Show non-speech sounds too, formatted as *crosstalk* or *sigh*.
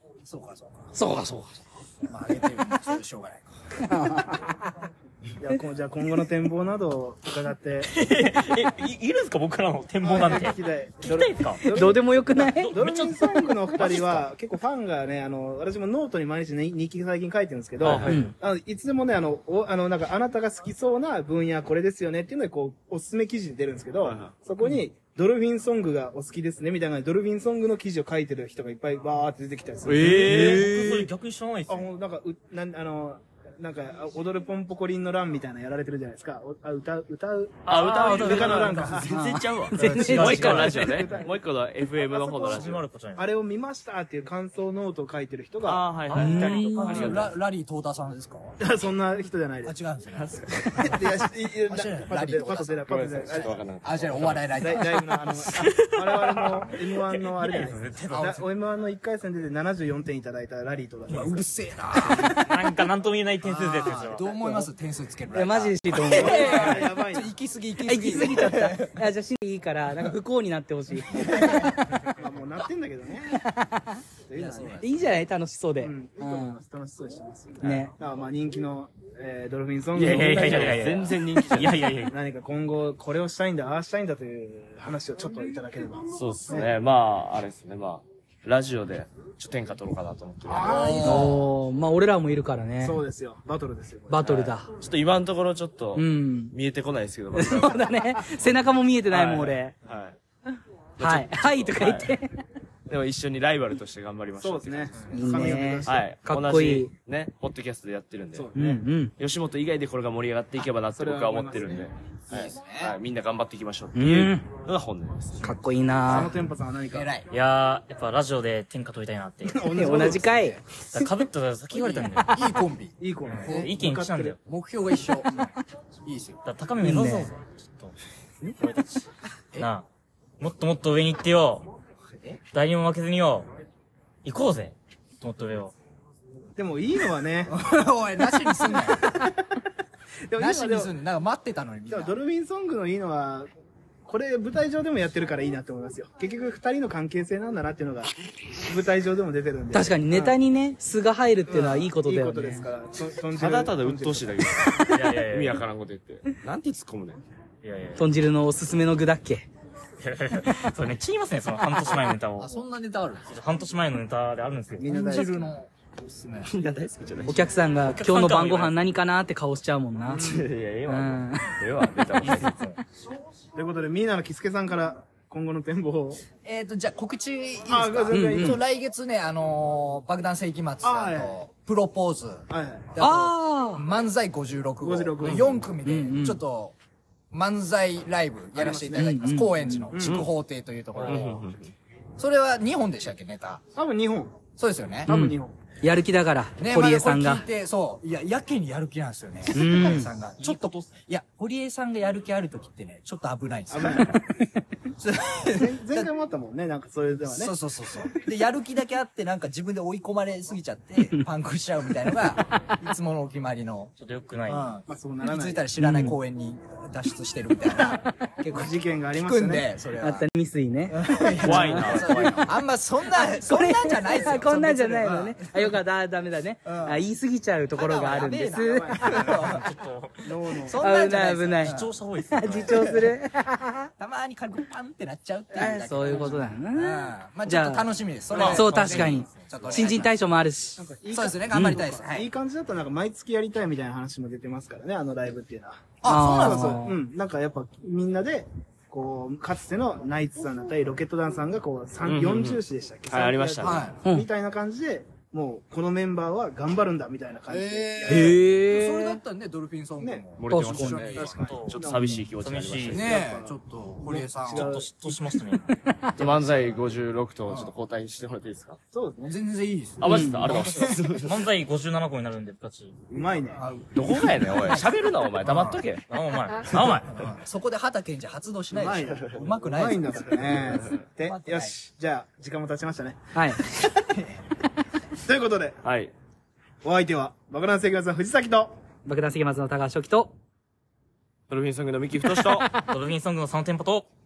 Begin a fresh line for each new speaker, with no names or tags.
そうかそう
そうか、そうか。
かまあ上げてるのはちょっ *laughs* としょうがないか
いやこうじゃあ今後の展望などを伺 *laughs* って、
え、いいるんですか僕らの展
*laughs*
望なんて。
聞きたい。
聞きたいですか
どうでもよくない
ドルフィンソングのお二人は、結構ファンがね、あの、私もノートに毎日、ね、日記最近書いてるんですけど、
はいはい
うんあのいつでもね、あの、おあの、なんか、あなたが好きそうな分野これですよねっていうので、こう、おすすめ記事に出るんですけど、
いはい
そこに、ドルフィンソングがお好きですね、みたいな感じでドルフィンソングの記事を書いてる人がいっぱいバーって出てきたりする。
えー、僕それ逆に知らないです
あ、
よ。
もうなんか、う、なん、あの、なんか、あ踊るポンポコリンの欄みたいなのやられてるじゃないですか。おあ、歌う、歌う。
あ、歌う、
ルカの欄
歌う
か。
全然ちゃう
*laughs*
わ。
全然
もう
違
一個のラジオね。もう一個の FM の方のラ
始
ジ
ま
オ。
るこちゃん。
あれを見ましたっていう感想ノートを書いてる人が、
あー、はいはい。
う
うんん
あのララリー東田さんですかあ、
そんな人じゃないです。
違うんですね。 *laughs*
いやしいいや
あ知らない
パッと出るパッと出るパッと出るあれ
あ、じゃあお笑いライタ
ライ
ー。
ライブのあの、我々の M1 のあれじゃないですか。だ M1 の1回戦出て74点いただいたラリーとか。
うわうるせえな
なんかなんとも言えない点数ですよ、それは
どう思います点数つける
いや、マジでシート思う。
やばい
ち
な
ょっと行き過ぎ行
行
き
き
過
過
ぎ
ぎちゃった。いやじゃあ、シーいいから、なんか不幸になってほしい。
まあもうなってんだけどね。というのはね
いいじゃない楽しそうで
う。ん、いいと思います。楽しそうにしてますよ。
ね。
だからまあ人気の、えードルフィンソン
い
グ
や
の
いやいやいやいや。
全然
人気じゃない。いやいやいや。
何か今後これをしたいんだ、ああしたいんだという話をちょっといただければ。
そうですね。まあ、あれですね。まあ、ラジオで、ちょ、天下取ろうかなと思ってる。
ああ、いいぞ。
おー、まあ俺らもいるからね。
そうですよ。バトルですよ。これ
バトルだ。
ちょっと今のところちょっと
う、ん。 *laughs*
見えてこないですけど、
そうだね。背中も見えてないもん、俺。
は
はい。はい、とか言って。
い。でも一緒にライバルとして頑張りまし
そ
ょ
う
う。
です。ね。
いい
高みを目指
ね
し。て
はい。
かっこいい
同じね、ポッドキャストでやってるんで
そ。う
うんう
ね。
ん。
吉本以外でこれが盛り上がっていけばなって
それは
僕は思ってるんで。
思い
はい。はいみんな頑張っていきましょうって
う
い
ん
うのが本音です。
かっこい
あ
い
の
な
テンパさんは何か。
偉い。
いやー、やっぱラジオで天下取りたいなって。だか
ね同じかい。
ら被ったから先言われたんだよ。
いいコンビ。
いい子なのね
意見一緒なんだよ。
目標が一緒。いいですよ。
だから高め目指そうぜ。ちょっと。俺たち。なあ。もっともっと上に行ってよ。誰にも負けずによ。行こうぜ。もっともっと上を。
でもいいのはね。
*laughs* おい、なしにすんなよ。
でもいい
な
の
し
はで
に
も
すんなよ。なんか待ってたのにみん
で
な
も。ドルフィンソングのいいのは、これ舞台上でもやってるからいいなって思いますよ。結局二人の関係性なんだなっていうのが、舞台上でも出てるんで。
確かにネタ
に
にね、素が入るっていうのはいいことだ
いい
よ
ことです
ね
か。ら。と豚汁
ただただ鬱陶しいだけです。
いやいや
意
い
味
や。
わからんこと言って。なんて突っ込むねん。
いやいやい
豚汁のおすすめの具だっけ。
や。そうね、聞きますね、その半年前のネタを
あ、。そんなネタあるんです
半年前のネタであるんですけど。
みんな大好き
汁。のおすすめ。
みんな大好きじゃない *laughs*
お客さんが今日の晩ご飯何かなって顔しちゃうもんな。
いやいや、ええ
う
わ。
ん。
ええわ、ネタもないです
ということで、ミーナのキスケさんから今後の展望を。
えっと、じゃあ告知いいです
あ
か
全然いい
うんうん
そう来月ね、あのー、爆弾世紀末と
あ
あ
は
と、プロポーズ。
はいはい。
であと
あ
漫才56号。
56号
4組
うんうん
で、ちょっと、漫才ライブやらせていただきま
あります
す。
ね
高円寺の筑宝亭というところで。それは2本でしたっけ、ネタ。
多分日本。
そうですよね。
多分日本。
ーやる気だから、
ね、
堀江さん
ま
が
だこ。れ聞いて、そう。いや、やけにやる気なんですよね。
ん
堀江さんが。ちょっと、いや、堀江さんがやる気あるときってね、ちょっと危ないんですよ。 *laughs*
前前回もあったもんね、なんかそれではね
そ。うそうそうそう。で、やる気だけあって、なんか自分で追い込まれすぎちゃ
*laughs*
って、パンクしちゃうみたいのが、いつものお決まりの。
ちょっと良くない。
ま
まあそうな
気
らな
づい
い
た。ら知らない公園に脱出してるみたいな。結構
事件があり
聞
ま
く
した
ん
ね。
で、それ
あっ
は
た。未遂ね。
怖いな。
あんまそんな、そんなんじゃないですよ。
*laughs* こんなんじゃないのね。あ、よかった。あダメだね。
ん
あ、言い過ぎちゃうところがあるんです。
肌はやべえな
危
脳の。
そ
*laughs*
んなんじゃ
な
ない
い
です
*laughs* 危な
よ。
い。
主張した方がいいですよ。
自重する。
*laughs* たまに軽くパンってなっちゃうっていうだけ
あそういうことだ
うん
な。
まあちょっと楽しみです。それ
そう、確かに
ちょっと。ね
新人大賞もあるし。
そうですね、頑張りたいです。はい
い
い。
感じだったらなんか毎月やりたいみたいな話も出てますからね、あのライブっていうのは。
あ、
あー
そうなんで
うん。なんかやっぱみんなで、こう、かつてのナイツさんだったり、ロケット団さんがこう、
うん
三
うんうん
四重視でしたっけ
はいありました
すかは
うん
みたいな感じで、もうこのメンバーは頑張るんだみたいな感
い。
じで。
え
へ
それだったんで、ドルフィンソングも。
漏れてましたね。
確かに。
ちょっと寂しい気持ちになりまし
寂
た
し
ね
い。
ねえ、ちょっと、堀江さん。
違う
嫉妬しましたね。
ちょっと漫才56とちょっと交代してもらっていいですか
そうですね。
全然いいです。
あ、マジですかありがとうございます。
漫才57個になるんで、ガチ。
うまいね。
どこがやねん、おい。喋るな、お前。黙っとけ。
なお前。なお前。
そこで畑健二発動しないでしょ。
う
うまくな
うまい
い
んだ
で
か
す。
らね。で
うまく、ない
よし。じゃあ、時間も経ちましたね。
はい。
ということで、
はい。
お相手は、爆弾生活の藤崎と、
爆弾関松の高橋初期と、
ドルフィンソングの三木太 *laughs* 志と、
ドルフィンソングの3店舗と、